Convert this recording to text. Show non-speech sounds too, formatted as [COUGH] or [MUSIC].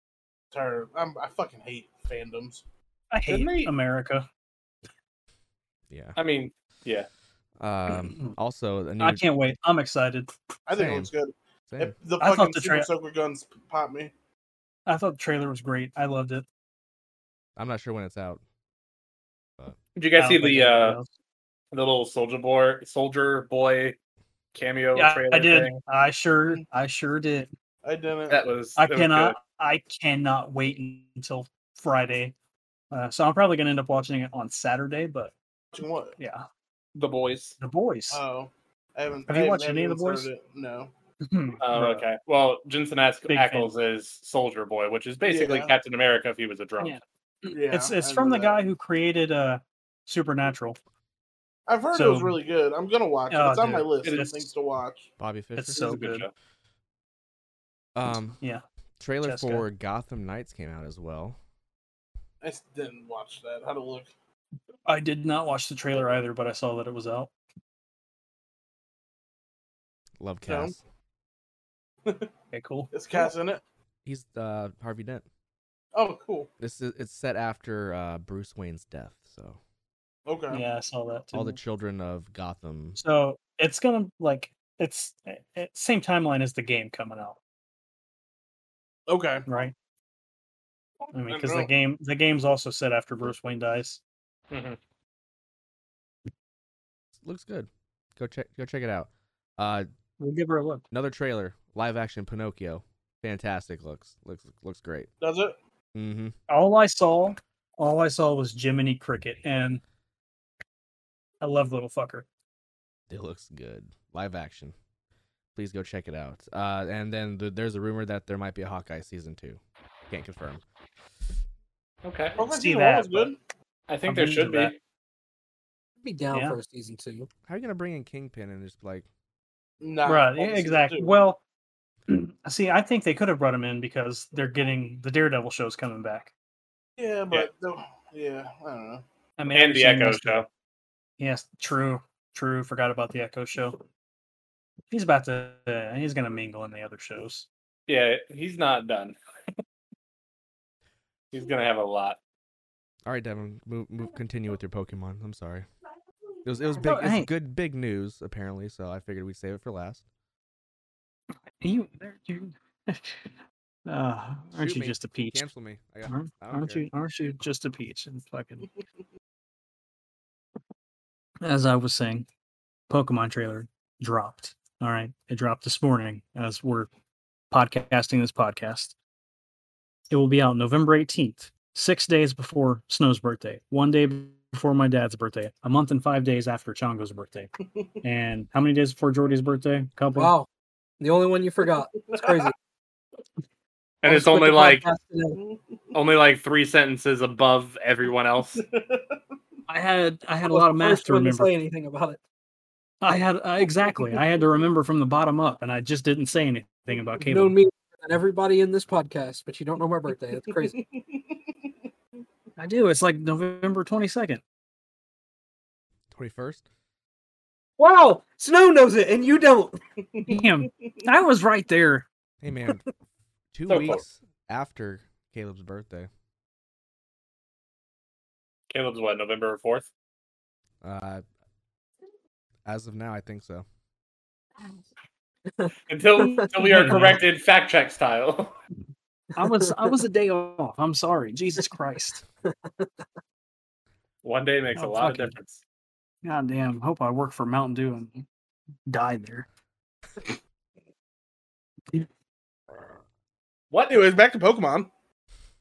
Tired. I'm, I fucking hate fandoms. I Didn't hate they- America. Yeah. I mean, yeah. [CLEARS THROAT] [CLEARS THROAT] Um. also, a new. I can't wait. I'm excited. I think Same. it looks good. same. If the I thought fucking the super tra- soaker guns pop me. I thought the trailer was great. I loved it. I'm not sure when it's out. Did you guys I don't see think the anyone uh, else- the little soldier boy soldier boy cameo Yeah, trailer? I did. Thing? I sure. I sure did. I didn't. That was. I that was cannot. I cannot wait until Friday. Uh, so I'm probably gonna end up watching it on Saturday. But Watching what? yeah, good. The boys. [LAUGHS] The Boys. Uh, Oh, I haven't. Have I you haven't- watched I haven't any of even the boys? started it. No. Hmm. Oh, Bruh. okay. Well, Jensen Ack- Big fan. Ackles is Soldier Boy, which is basically Yeah. Captain America if he was a drunk. Yeah. Yeah, it's it's I from know the that. guy who created uh, Supernatural. I've heard it was so- really good. I'm gonna watch it. Oh, It's on my dude, list. it of is. Things to watch. Bobby Fischer. It's This so is a good, good. show. um. Yeah. Trailer Jessica. for Gotham Knights came out as well. I s- didn't watch that. How to look? I did not watch the trailer either, but I saw that it was out. Love No. Cass. Okay, cool. Is Cass in it? He's uh Harvey Dent. Oh, cool. This is it's set after uh, Bruce Wayne's death, so Okay. Yeah, I saw that too. all the children of Gotham. So it's gonna like it's it- it- same timeline as the game coming out, Okay. right? I mean, I because the know. game the game's also set after Bruce Wayne dies. Mhm. Looks good. Go check go check it out. Uh, We'll give her a look. another trailer, live action Pinocchio. Fantastic looks. Looks looks great. Does it? Mm-hmm. All I saw, all I saw was Jiminy Cricket, and I love little fucker. It looks good. Live action. Please go check it out. Uh, and then th- there's a rumor that there might be a Hawkeye season two. Can't confirm. Okay. Okay, See season one that, was good. I think I'm there into should be. that. I'd be down Yeah. for a season two. How are you gonna bring in Kingpin and just be like Nah, right, only yeah, season exactly. two. Well, [CLEARS THROAT] see, I think they could have brought him in because they're getting the Daredevil show's coming back. yeah, but the- yeah, I don't know. I mean, I And the understand Echo this- show. Yes, true, true. Forgot about the Echo show. He's about to. Uh, he's going to mingle in the other shows. Yeah, he's not done. [LAUGHS] he's gonna have a lot. All right, Devin, move, move, continue with your Pokemon. I'm sorry. It was, it was big, No, hey. it's good, big news apparently. So I figured we'd save it for last. You, there, you. [LAUGHS] uh, aren't Shoot you me. just a peach? Cancel me. I got, Aren't, I don't aren't care. you? Aren't you just a peach? And [LAUGHS] fucking. As I was saying, Pokemon trailer dropped. All right, it dropped this morning as we're podcasting this podcast. It will be out November 18th, six days before Snow's birthday, one day before my dad's birthday, a month and five days after Chongo's [LAUGHS] birthday. and how many days before Jordy's birthday? A couple. Wow. The only one you forgot. It's crazy. And I it's split only the like podcast today. only like three sentences above everyone else. I had I had a Was lot of the math first to one remember. Say anything about it? I had uh, exactly. I had to remember from the bottom up, and I just didn't say anything about You've cable. known me and everybody in this podcast, but you don't know my birthday. That's crazy. I do. It's like November twenty [LAUGHS] second. Twenty first. wow, Snow knows it and you don't. Damn, I was right there. [LAUGHS] Hey man, two So close. weeks after Caleb's birthday, Caleb's what, November fourth? uh, as of now, I think so. Until until [LAUGHS] we are corrected fact check style. [LAUGHS] I was I was a day off. I'm sorry. Jesus Christ. One day makes a Oh, lot of fuck it. difference. God damn. Hope I work for Mountain Dew and die there. What Anyways, back to Pokemon.